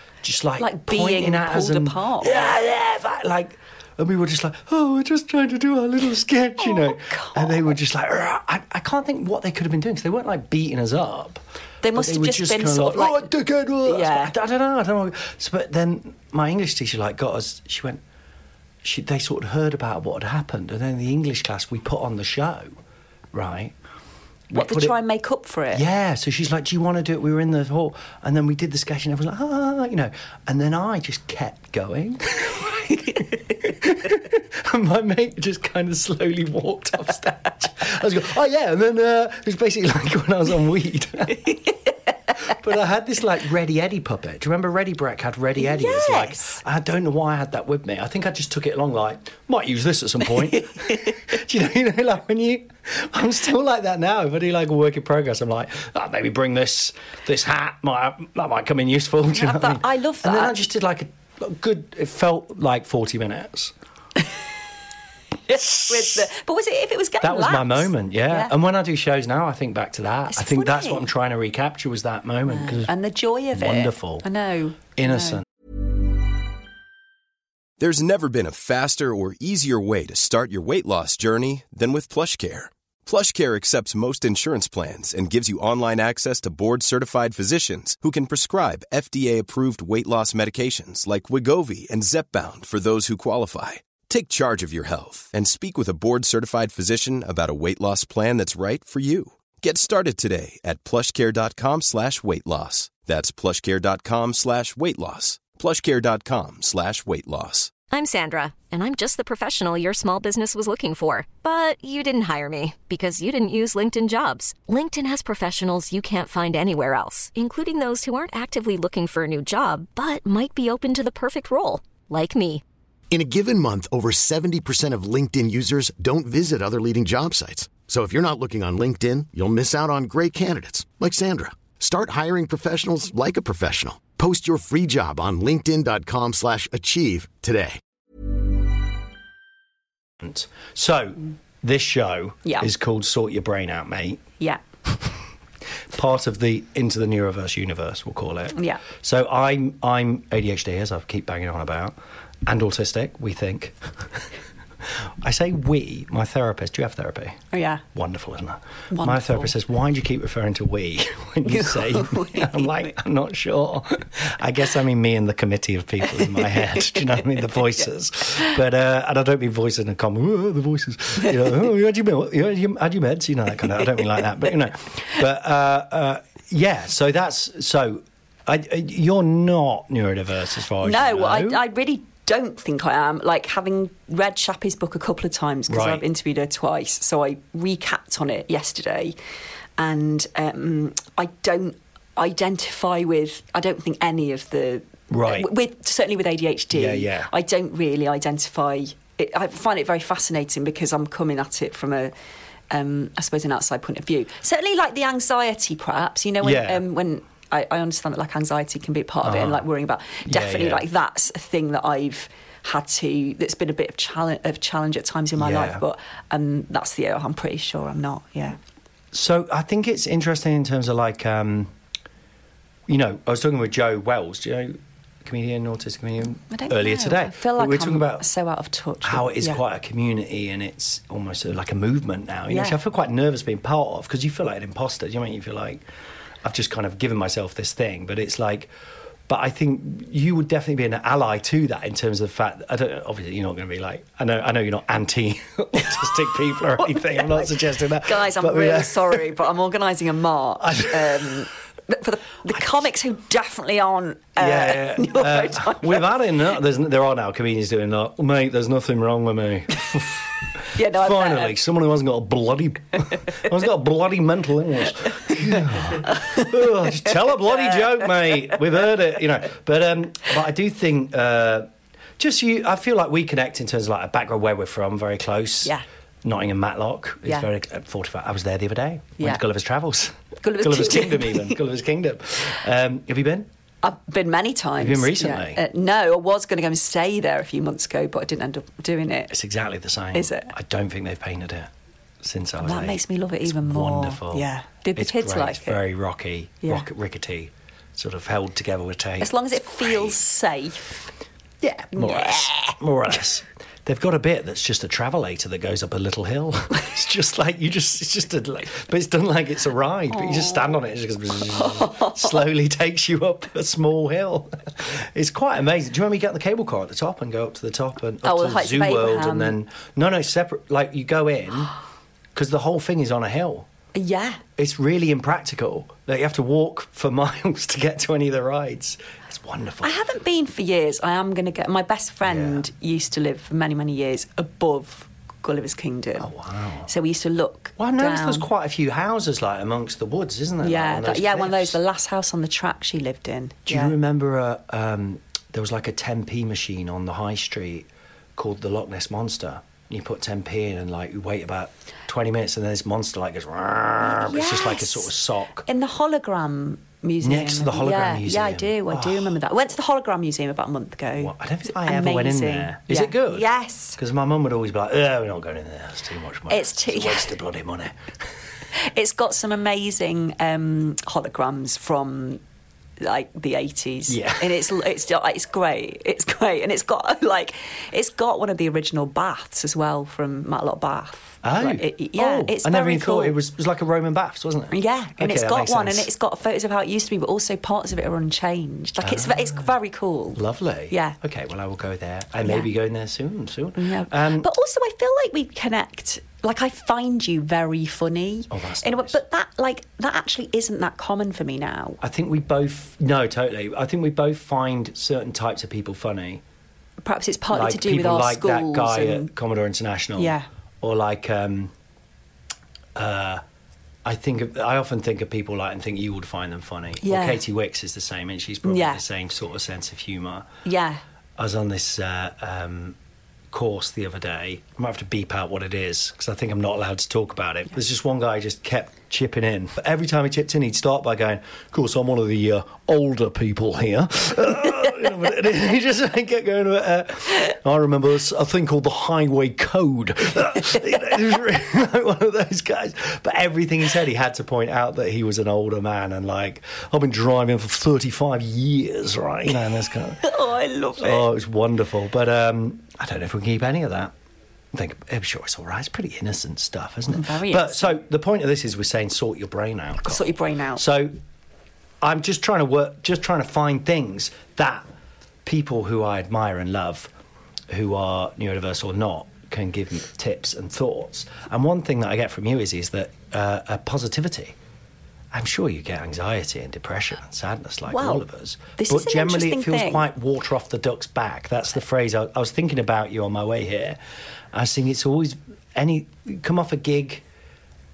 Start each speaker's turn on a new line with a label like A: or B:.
A: just like,
B: Like being
A: pointing at us
B: pulled
A: and-
B: apart.
A: yeah, yeah, that- like. And we were just like, oh, we're just trying to do our little sketch,
B: Oh,
A: you know. And they were just like, "Argh." I, I can't think what they could have been doing because they weren't like beating us up.
B: They
A: but
B: must have
A: were
B: just been
A: kinda
B: sort of like-
A: "Oh, dickhead, oh."
B: Yeah.
A: I I don't know. I don't know. So, but then my English teacher like got us. She went. She they sort of heard about what had happened, and then in the English class we put on the show, right? We
B: What to
A: put it-
B: try and make up for it.
A: yeah, so she's like, "Do you want to do it?" We were in the hall, and then we did the sketch, and everyone was like, "Ah," you know. And then I just kept going, and my mate just kind of slowly walked off stage. I was going, "Oh yeah," and then uh, it was basically like when I was on weed. But I had this like Ready Eddie puppet. Do you remember Ready Breck had Ready Eddie? It
B: Yes.
A: was like I don't know why I had that with me. I think I just took it along. Like might use this at some point. do you know? You know, like when you, I'm still like that now. If I do like a work in progress, I'm like "Ah, maybe bring this this hat. Might that might come in useful. Do you know
B: That-
A: what I mean?
B: I love
A: And then
B: that.
A: I just did like a, a good. It felt like 40 minutes.
B: With the, but was it if it was getting
A: That was my
B: laughs?
A: moment, yeah. And when I do shows now, I think back to that.
B: It's
A: I think that's
B: funny.
A: what I'm trying to recapture was that moment because
B: and the joy of it.
A: wonderful.
B: I know.
A: innocent.
C: There's never been a faster or easier way to start your weight loss journey than with PlushCare. PlushCare accepts most insurance plans and gives you online access to board-certified physicians who can prescribe FDA-approved weight loss medications like Wigovi and Zepbound for those who qualify. Take charge of your health and speak with a board-certified physician about a weight loss plan that's right for you. Get started today at plushcare.com slash weight loss. That's plushcare.com slash weight loss. Plushcare.com slash weight loss.
D: I'm Sandra, and I'm just the professional your small business was looking for. But you didn't hire me because you didn't use LinkedIn jobs. LinkedIn has professionals you can't find anywhere else, including those who aren't actively looking for a new job but might be open to the perfect role, like me.
E: In a given month, over 70% of LinkedIn users don't visit other leading job sites. So if you're not looking on LinkedIn, you'll miss out on great candidates like Sandra. Start hiring professionals like a professional. Post your free job on linkedin.com/achieve slash achieve today.
A: So this show
B: Yeah.
A: is called Sort Your Brain Out, mate.
B: Yeah.
A: Part of the Into the Neuroverse universe, we'll call it.
B: Yeah.
A: So I'm I'm ADHD, as I keep banging on about, and autistic. We think. I say we. My therapist. Do you have therapy?
B: Oh, yeah.
A: Wonderful, isn't it? My
B: Wonderful.
A: therapist says, "Why do you keep referring to we when you say?" we?" I'm like, I'm not sure. I guess I mean me and the committee of people in my head. do you know what I mean? The voices, but uh, and I don't mean voices in a common. "Oh, the voices. You know, oh, you had your meds. You had your, had your meds. You know that kind of. I don't mean like that, but you know. But uh, uh, yeah, so that's so. I, I- you're not neurodiverse as far as you
B: No,
A: know.
B: I, I really don't think I am. Like having read Shappy's book a couple of times because
A: Right.
B: I've interviewed her twice, so I recapped on it yesterday, and um, I don't identify with. I don't think any of the
A: Right.
B: w- With certainly with ADHD,
A: Yeah, yeah.
B: I don't really identify. It, I find it very fascinating because I'm coming at it from a. Um, I suppose an outside point of view. Certainly, like the anxiety, perhaps you know when
A: Yeah. Uh-huh.
B: um, when I, I understand that like anxiety can be part of it and like worrying about
A: Yeah,
B: definitely
A: yeah.
B: like that's a thing that I've had to that's been a bit of challenge of challenge at times in my
A: Yeah.
B: life but um that's the I'm pretty sure I'm not yeah
A: So I think it's interesting in terms of like, um, you know, I was talking with Joe Wells, do you know, comedian, autistic comedian,
B: I don't
A: earlier
B: know.
A: today.
B: I feel
A: But
B: like
A: we were
B: I'm
A: talking about
B: so out of touch
A: how
B: with-
A: it is
B: yeah.
A: quite a community and it's almost sort of like a movement now. You know,
B: Yeah.
A: so I feel quite nervous being part of because you feel like an imposter. Do you know what I mean? You feel like I've just kind of given myself this thing, but it's like. But I think you would definitely be an ally to that in terms of the fact. I don't. Obviously, you're not going to be like. I know. I know you're not anti-autistic people or anything. I'm not suggesting that,
B: Oh, guys I'm
A: But we uh,
B: really
A: are-
B: sorry but I'm organising a march um, for the, the comics who definitely aren't uh,
A: yeah, yeah. Uh,
B: neurodiverse.
A: we've had enough. There's, n- there are now comedians doing that. Mate, there's nothing wrong with me.
B: yeah, no, I bet.
A: Finally, someone who hasn't got a bloody, who's got a bloody mental illness. Ugh, just tell a bloody joke, mate. We've heard it, you know. But um, but I do think uh, just you. I feel like we connect in terms of like a background where we're from, very close.
B: Yeah.
A: Nottingham Matlock is
B: Yeah.
A: very uh, fortified. I was there the other day. Went
B: Yeah.
A: to Gulliver's Travels.
B: Gulliver's
A: Kingdom,
B: Kingdom.
A: even Gulliver's Kingdom. Um, have you been?
B: I've been many times
A: been
B: yeah.
A: recently?
B: Uh, no I was going to go and stay there a few months ago but I didn't end up doing it
A: It's exactly the same.
B: Is it?
A: I don't think they've painted it since I was.
B: That
A: eight.
B: makes me love it
A: It's
B: even more.
A: Wonderful.
B: Yeah. Did the
A: It's
B: kids
A: great.
B: like
A: It's
B: it?
A: Very rocky,
B: Yeah.
A: rock, rickety, sort of held together with tape.
B: as long as it
A: It's
B: feels safe
A: yeah, more or less, more or less. They've got a bit that's just a travelator that goes up a little hill. it's just like you just, it's just a, like, but it's done like it's a ride. But you just stand on it, and it just goes slowly takes you up a small hill. it's quite amazing. Do you remember you get on the cable car at the top and go up to the top and up
B: Oh,
A: to
B: the
A: the
B: Heights of
A: Zoo World,
B: Abraham.
A: and then no, no, separate. Like you go in because the whole thing is on a hill.
B: yeah
A: it's really impractical that you have to walk for miles to get to any of the rides. It's wonderful.
B: I haven't been for years. I am going to get. My best friend used to live for many, many years above Gulliver's Kingdom. Oh
A: wow.
B: So we used to look.
A: Well, I noticed
B: down.
A: there's quite a few houses like amongst the woods, isn't there?
B: Yeah,
A: like,
B: that- yeah, one of those.
A: cliffs?
B: The last house on the track she lived in.
A: Do
B: yeah.
A: you remember a, um, there was like a 10p machine on the high street called the Loch Ness Monster? And you put 10p in and like you wait about 20 minutes and then this monster like goes, "Rrrr," but it's just like a
B: Yes.
A: sort of sock.
B: in the hologram museum
A: Next to the hologram
B: yeah, Yeah, I
A: museum.
B: do. I do
A: Oh.
B: remember that. I went to the hologram museum about a month ago.
A: Well, I don't think
B: It's
A: I ever went in
B: amazing.
A: there. Is
B: Yeah.
A: it good?
B: Yes.
A: Because my mum would always be like, oh, we're not going in there. It's too much money.
B: It's too-
A: a waste of bloody money.
B: It's got some amazing um, holograms from like the 80s
A: Yeah.
B: and it's it's it's great it's great and it's got like it's got one of the original baths as well from Matlock Bath
A: Oh,
B: Like, it- yeah
A: Oh,
B: it's
A: I never
B: very
A: even
B: cool.
A: thought it was, it was like a Roman baths, wasn't it?
B: yeah and
A: Okay,
B: it's
A: that
B: got
A: makes
B: one and
A: sense.
B: it's got photos of how it used to be but also parts of it are unchanged like it's ve-
A: Ah.
B: it's very cool
A: lovely.
B: Yeah.
A: Okay, well I will go there. I
B: Yeah.
A: may be going there soon. Soon.
B: Yeah.
A: Um,
B: but also, I feel like we connect. Like I find you very funny.
A: Oh, that's
B: In a way-
A: nice.
B: But that, like, that actually isn't that common for me now.
A: I think we both no, totally. I think we both find certain types of people funny.
B: perhaps it's partly
A: like
B: to do
A: people
B: with our
A: like that
B: schools.
A: guy
B: and,
A: at Commodore International,
B: Yeah.
A: or like um, uh, I think of, I often think of people like and think you would find them funny.
B: Yeah.
A: Or Katie Wicks is the same, and she's probably
B: Yeah.
A: the same sort of sense of humour.
B: yeah,
A: I was on this uh, um, course the other day. I might have to beep out what it is because I think I'm not allowed to talk about it. There's just one guy who just kept chipping in. But every time he chipped in, he'd start by going, "Of course, I'm one of the uh, older people here." You know, and he just kept going. Uh, I remember this- a thing called the Highway Code. it was really like one of those guys. But everything he said, he had to point out that he was an older man and like I've been driving for 35 years, right? You know, and this kind of.
B: oh, I love it.
A: Oh, it was wonderful. But um, I don't know if we can keep any of that. I think I'm sure it's all right. It's pretty innocent stuff, isn't it?
B: Very
A: but so the point of this is we're saying sort your brain out. Carl.
B: Sort your brain out.
A: So I'm just trying to work, just trying to find things that people who I admire and love, who are neurodiverse or not, can give me tips and thoughts. And one thing that I get from you is is that uh, uh, positivity. I'm sure you get anxiety and depression and sadness like
B: Well,
A: all of us.
B: this
A: but
B: is an
A: generally,
B: interesting
A: it feels
B: thing.
A: quite water off the duck's back. That's the phrase I, I was thinking about you on my way here. I was thinking it's always any come off a gig.